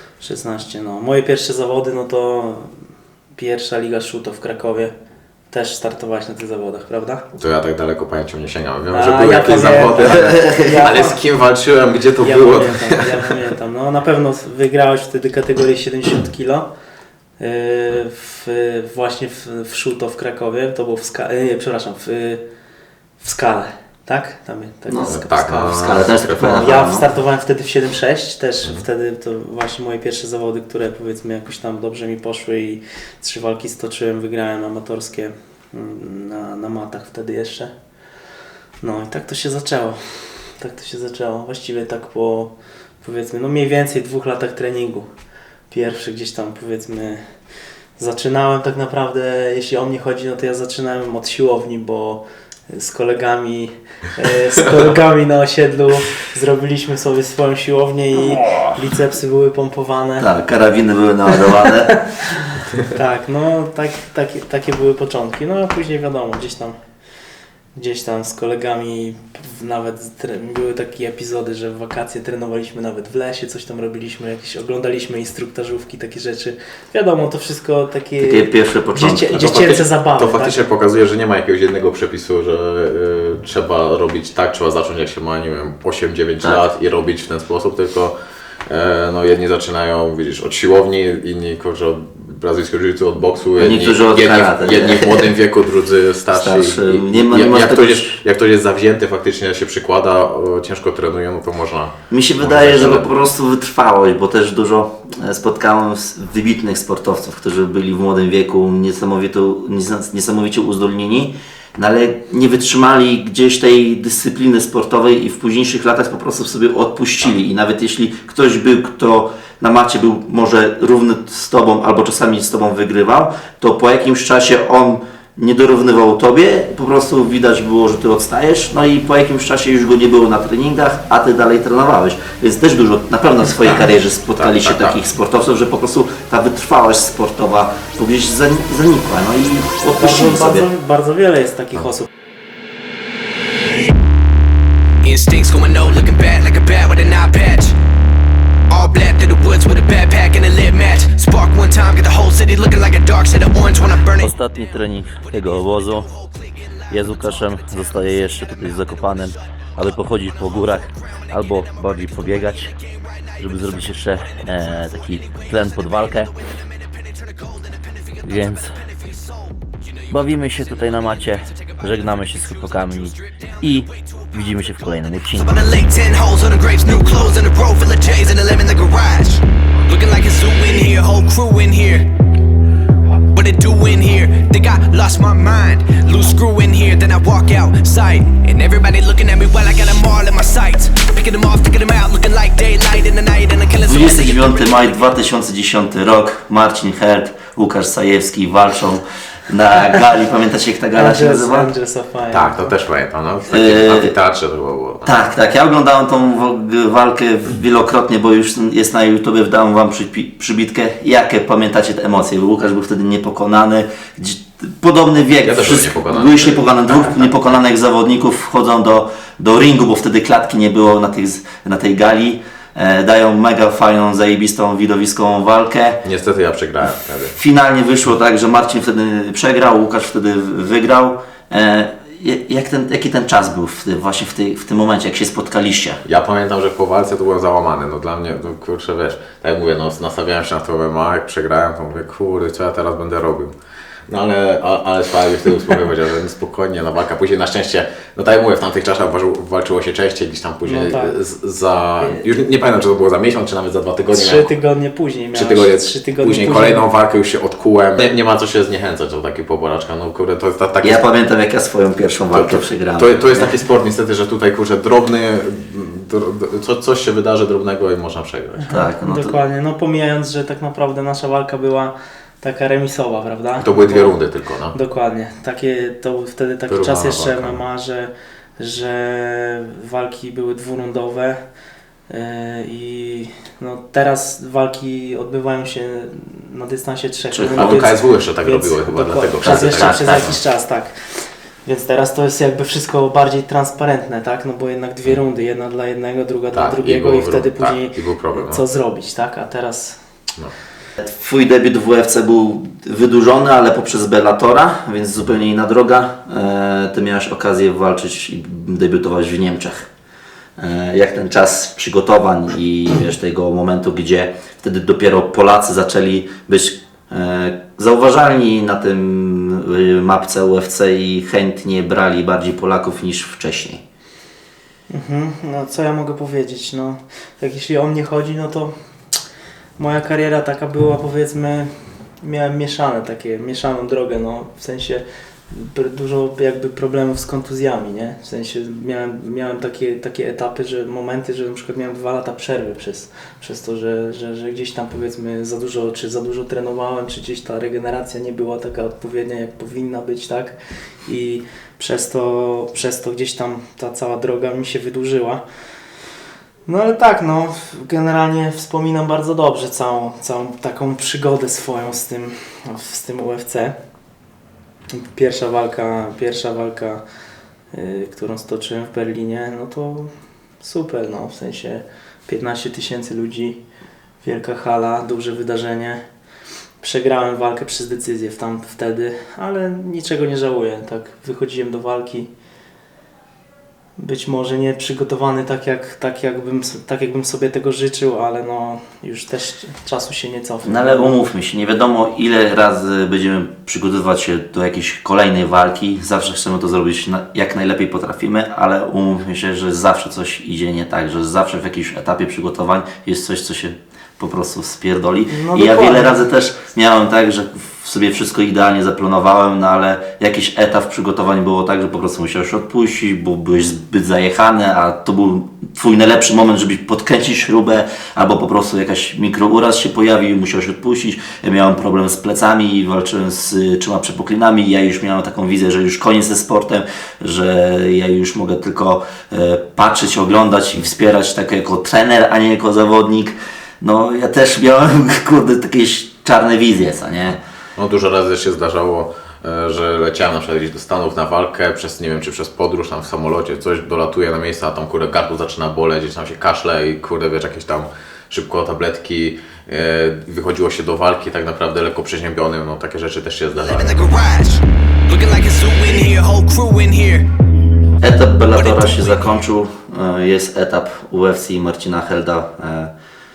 16, no. Moje pierwsze zawody, no to pierwsza Liga Szuto w Krakowie. Też startowałeś na tych zawodach, prawda? To ja tak daleko pamięcią nie sięgam. Wiem, A, że były ja jakieś pamiętam. zawody, ale, Ja- ale z kim walczyłem, gdzie to ja było... Pamiętam, ja pamiętam. No na pewno wygrałeś wtedy kategorię 70 kg. W, właśnie w, w Szuto w Krakowie, to było w skale, nie, przepraszam, w, w skale, tak? Tam, tak, No, tak, w skale. no, w skale też no, Ja startowałem wtedy w 7.6, też wtedy to właśnie moje pierwsze zawody, które powiedzmy jakoś tam dobrze mi poszły i trzy walki stoczyłem, wygrałem amatorskie mm, na, na matach wtedy jeszcze. No i tak to się zaczęło. Tak to się zaczęło. Właściwie tak po powiedzmy, no mniej więcej dwóch latach treningu. Pierwszy gdzieś tam powiedzmy zaczynałem tak naprawdę, jeśli o mnie chodzi, no to ja zaczynałem od siłowni, bo z kolegami, e, z kolegami na osiedlu zrobiliśmy sobie swoją siłownię i bicepsy były pompowane. Tak, karabiny były naładowane. Tak, no tak, takie, takie były początki. No a później wiadomo, gdzieś tam gdzieś tam z kolegami nawet były takie epizody, że w wakacje trenowaliśmy nawet w lesie, coś tam robiliśmy, jakieś oglądaliśmy instruktażówki, takie rzeczy. Wiadomo, to wszystko takie, Takie pierwsze początki. dziecię, dziecięce zabawy. To tak? faktycznie pokazuje, że nie ma jakiegoś jednego przepisu, że y, trzeba robić tak, trzeba zacząć jak się ma, nie wiem, 8-9 Tak. lat i robić w ten sposób, tylko e, no, jedni zaczynają, widzisz, od siłowni, inni kurczę, od brazylijskiego jiu od boksu, jedni, Niektórzy od jedni, karate, jedni w młodym wieku, drudzy starsi. Starszy. Nie ma- nie ma jak, ktoś jest, jak ktoś jest zawzięty, faktycznie się przykłada, ciężko trenuje, no to można... Mi się można wydaje, że po prostu wytrwałość, bo też dużo e, spotkałem wybitnych sportowców, którzy byli w młodym wieku niesamowicie uzdolnieni, no ale nie wytrzymali gdzieś tej dyscypliny sportowej i w późniejszych latach po prostu sobie odpuścili. I nawet jeśli ktoś był, kto na macie był może równy z tobą albo czasami z tobą wygrywał, to po jakimś czasie on nie dorównywał tobie, po prostu widać było, że ty odstajesz, no i po jakimś czasie już go nie było na treningach, a ty dalej trenowałeś. Więc też dużo, na pewno w swojej karierze spotkali Tak, się tak, tak. takich sportowców, że po prostu ta wytrwałość sportowa gdzieś zani- zanikła, no i Bardzo, odpuścili sobie. bardzo, bardzo wiele jest takich osób. Instincts going no, looking bad like a bat with black through the woods with a backpack and a lit match. Spark one time, get the whole city looking like a dark shade of orange when I burn it. Ostatni trening tego obozu. Ja z Łukaszem zostaję jeszcze tutaj z Zakopanem, aby pochodzić po górach albo bardziej pobiegać, żeby zrobić jeszcze e, taki tlen pod walkę. Więc bawimy się tutaj na macie, żegnamy się z chłopakami i widzimy się w kolejnym odcinku. On the lake, ten holes on the grapes, new clothes on the road full of J's and a lemon in the garage. Looking like a zoo in here, whole crew in here. What it do in here? Think I lost my mind. Loose screw in here, then I walk outside. And everybody looking at me while I got them all in my sights. Picking them off, taking them out, looking like daylight in the night. And I'm killing some 29 maj 2010 rok. Marcin Hert, Łukasz Sajewski walczą na gali. Pamiętacie jak ta gala się nazywa? Angels of Fire. Tak, to też pamiętam, no. W takim Yy, amfiteatrze to było. Tak, tak. Ja oglądałem tą wo- walkę wielokrotnie, bo już jest na YouTube. Wdałem wam przypi- przybitkę. Jakie pamiętacie te emocje? Łukasz był wtedy niepokonany. Dzi- Podobny wiek. Ja też byłem Wszystko- niepokonany. Byłeś niepokonany. Dwóch Tak, tak. niepokonanych zawodników wchodzą do, do ringu, bo wtedy klatki nie było na, tych, na tej gali. E, dają mega fajną, zajebistą, widowiskową walkę. Niestety ja przegrałem wtedy. Finalnie wyszło tak, że Marcin wtedy przegrał, Łukasz wtedy wygrał. E, jak ten, jaki ten czas był w, właśnie w, tej, w tym momencie, jak się spotkaliście? Ja pamiętam, że po walce to byłem załamany. No dla mnie, no kurczę, wiesz, tak jak mówię, no nastawiałem się na to MMA, jak przegrałem, to mówię, kurde, co ja teraz będę robił. No ale, ale Sławik wtedy uspokoił, powiedział, że no spokojnie, no walka później na szczęście, no tak jak mówię, w tamtych czasach walczyło, się częściej, gdzieś tam później No tak. z, za, już nie pamiętam, czy to było za miesiąc, czy nawet za dwa tygodnie. Trzy tygodnie później Trzy miałeś, tygodnie, trzy tygodnie później, kolejną walkę już się odkułem. Nie, nie ma co się zniechęcać do takiej poboraczka, no kurde, to jest ta, taki Ja pamiętam, jak ja swoją pierwszą walkę przegrałem. to, to jest taki sport niestety, że tutaj kurczę drobny, dro, co, coś się wydarzy drobnego i można przegrać. Tak, no to, Dokładnie, no pomijając, że tak naprawdę nasza walka była taka remisowa, prawda? To były dwie rundy tylko, no. Dokładnie, takie, to był wtedy taki Wyrównana czas jeszcze walka. MMA, że, że walki były dwurundowe yy, i no, teraz walki odbywają się na dystansie trzech rund, A KSW jeszcze tak więc robiło chyba, dlatego przez, jeszcze tak- przez tak. jakiś czas, tak. Więc teraz to jest jakby wszystko bardziej transparentne, tak? No bo jednak dwie rundy, jedna dla jednego, druga dla Tak, i drugiego było i, wtedy tak, później i był problem, no. co zrobić, tak? A teraz Twój debiut w UFC był wydłużony, ale poprzez Bellatora, więc zupełnie inna droga. E, ty miałeś okazję walczyć i debiutować w Niemczech. E, jak ten czas przygotowań i wiesz, tego momentu, gdzie wtedy dopiero Polacy zaczęli być e, zauważalni na tym mapce UFC i chętnie brali bardziej Polaków niż wcześniej. Mhm, no co ja mogę powiedzieć? No, tak jeśli o mnie chodzi, no to moja kariera taka była powiedzmy, miałem mieszane takie, mieszaną drogę, no w sensie dużo jakby problemów z kontuzjami, nie? W sensie miałem, miałem takie, takie etapy, że momenty, że na przykład miałem dwa lata przerwy przez, przez to, że, że, że gdzieś tam powiedzmy za dużo, czy za dużo trenowałem, czy gdzieś ta regeneracja nie była taka odpowiednia, jak powinna być, tak? I przez to, przez to gdzieś tam ta cała droga mi się wydłużyła. No ale tak, no generalnie wspominam bardzo dobrze całą, całą taką przygodę swoją z tym, z tym UFC. Pierwsza walka, pierwsza walka, y, którą stoczyłem w Berlinie, no to super, no w sensie 15 tysięcy ludzi, wielka hala, duże wydarzenie. Przegrałem walkę przez decyzję w tam wtedy, ale niczego nie żałuję. Tak wychodziłem do walki. Być może nie przygotowany tak, jak, tak, jakbym, tak jakbym sobie tego życzył, ale no już też czasu się nie cofnę. No ale umówmy się, nie wiadomo ile razy będziemy przygotowywać się do jakiejś kolejnej walki. Zawsze chcemy to zrobić jak najlepiej potrafimy, ale umówmy się, że zawsze coś idzie nie tak, że zawsze w jakimś etapie przygotowań jest coś, co się po prostu spierdoli. No I ja wiele razy też miałem tak, że w sobie wszystko idealnie zaplanowałem, no ale jakiś etap przygotowań było tak, że po prostu musiałeś odpuścić, bo byłeś zbyt zajechany, a to był Twój najlepszy moment, żeby podkręcić śrubę, albo po prostu jakaś mikrouraz się pojawił musiałeś odpuścić. Ja miałem problem z plecami i walczyłem z y, trzema przepuklinami. Ja już miałem taką wizję, że już koniec ze sportem, że ja już mogę tylko e, patrzeć, oglądać i wspierać tak jako trener, a nie jako zawodnik. No ja też miałem, kurde, jakieś czarne wizje, co nie? No dużo razy się zdarzało, e, że leciałem na przykład gdzieś do Stanów na walkę, przez nie wiem czy przez podróż tam w samolocie, coś dolatuje na miejsce, a tam kurde gardło zaczyna boleć, gdzieś tam się kaszle i kurde wiesz jakieś tam szybko tabletki, e, wychodziło się do walki tak naprawdę lekko przeziębionym, no takie rzeczy też się zdarzają. Etap Bellatora się zakończył, e, jest etap UFC Marcina Helda.